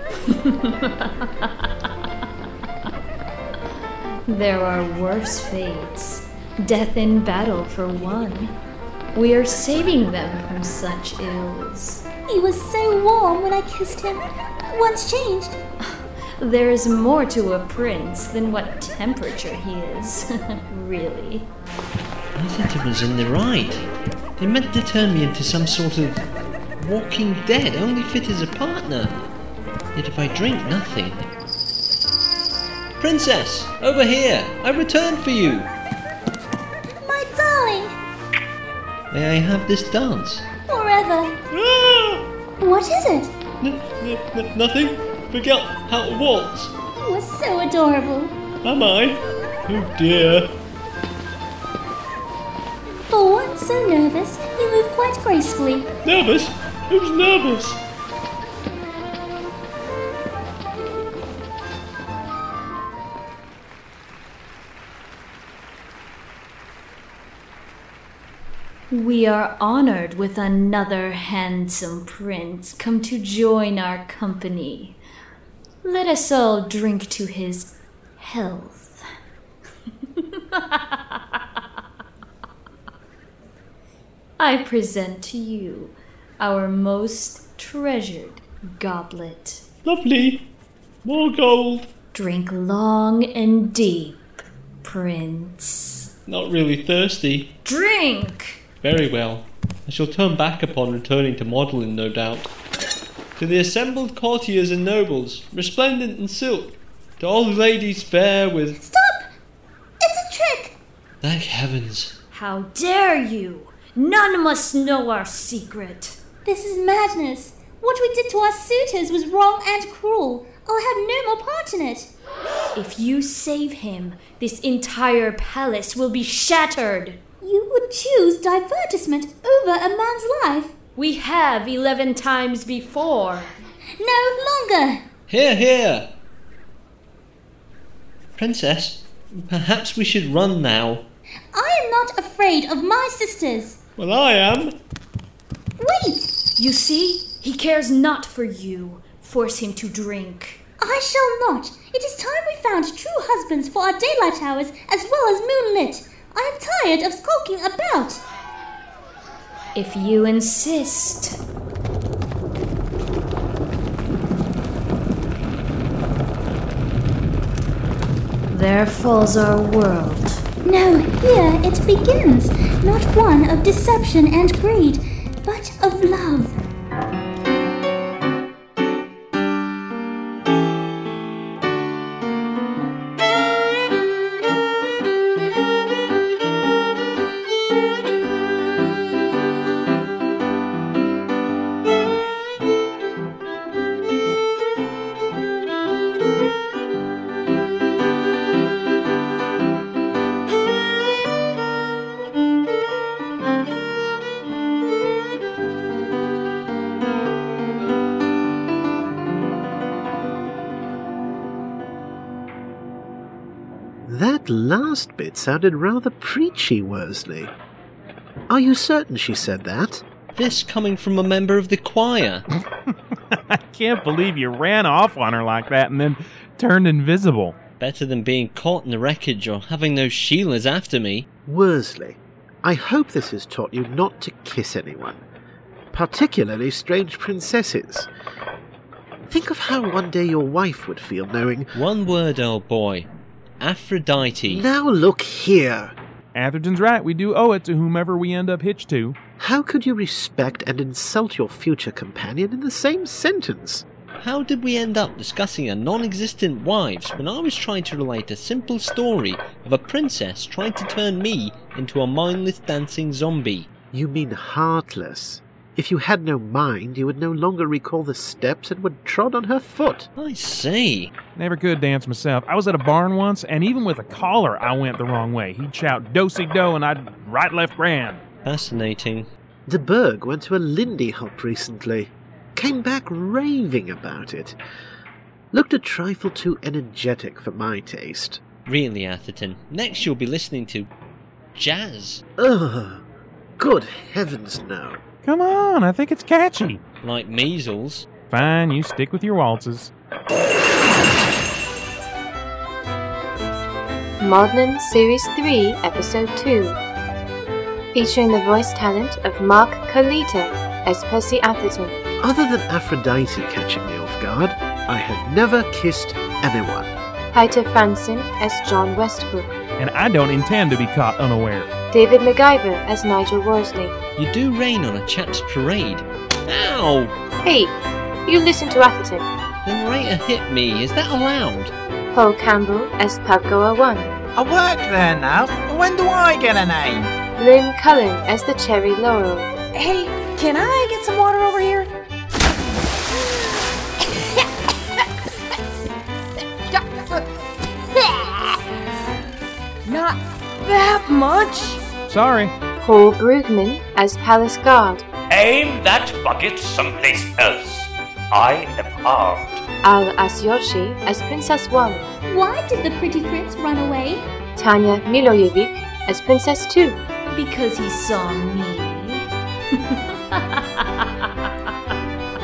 There are worse fates. Death in battle, for one. We are saving them from such ills. He was so warm when I kissed him. Once changed. There is more to a prince than what temperature he is, really. I think it was in the right. They meant to turn me into some sort of walking dead, only fit as a partner. Yet if I drink nothing. Princess, over here! I return for you! My darling, May I have this dance? forever. Ah! What is it? N- n- n- nothing? Forget how to waltz. You were so adorable. Am I? Oh dear. For once so nervous, you move quite gracefully. Nervous? Who's nervous? We are honored with another handsome prince come to join our company. Let us all drink to his health. I present to you our most treasured goblet. Lovely. More gold. Drink long and deep, prince. Not really thirsty. Drink! Very well. I shall turn back upon returning to modelling, no doubt. To the assembled courtiers and nobles, resplendent in silk, to all ladies fair with. Stop! It's a trick! Thank heavens! How dare you! None must know our secret. This is madness. What we did to our suitors was wrong and cruel. I'll have no more part in it. If you save him, this entire palace will be shattered. You would choose divertisement over a man's life. We have eleven times before. No longer! Here, here! Princess, perhaps we should run now. I am not afraid of my sisters. Well, I am. Wait! You see, he cares not for you. Force him to drink. I shall not. It is time we found true husbands for our daylight hours as well as moonlit. I am tired of skulking about. If you insist. There falls our world. No, here it begins. Not one of deception and greed, but of love. That last bit sounded rather preachy, Worsley. Are you certain she said that? This coming from a member of the choir. I can't believe you ran off on her like that and then turned invisible. Better than being caught in the wreckage or having those Sheilas after me. Worsley, I hope this has taught you not to kiss anyone, particularly strange princesses. Think of how one day your wife would feel knowing. One word, old boy. Aphrodite. Now look here. Atherton's right, we do owe it to whomever we end up hitched to. How could you respect and insult your future companion in the same sentence? How did we end up discussing our non existent wives when I was trying to relate a simple story of a princess trying to turn me into a mindless dancing zombie? You mean heartless. If you had no mind, you would no longer recall the steps and would trod on her foot. I see. Never could dance myself. I was at a barn once, and even with a collar, I went the wrong way. He'd shout do si do, and I'd right left ran. Fascinating. De Berg went to a Lindy Hop recently, came back raving about it. Looked a trifle too energetic for my taste. Really, Atherton. Next you'll be listening to jazz. Ugh! Good heavens, no. Come on, I think it's catchy. Like measles. Fine, you stick with your waltzes. Maudlin Series 3, Episode 2. Featuring the voice talent of Mark Colita as Percy Atherton. Other than Aphrodite catching me off guard, I had never kissed anyone. Peter Franson as John Westbrook. And I don't intend to be caught unaware. David MacGyver as Nigel Worsley. You do rain on a chap's parade. Ow! Hey, you listen to Atherton. The narrator hit me. Is that allowed? Paul Campbell as Pubgoer 1. I work there now. When do I get a name? Lynn Cullen as the Cherry Laurel. Hey, can I get some water over here? Not that much. Sorry. Paul Brugman as Palace Guard. Aim that bucket someplace else. I am armed. Al Asyoshi as Princess 1. Why did the pretty prince run away? Tanya Milojevic as Princess 2. Because he saw me.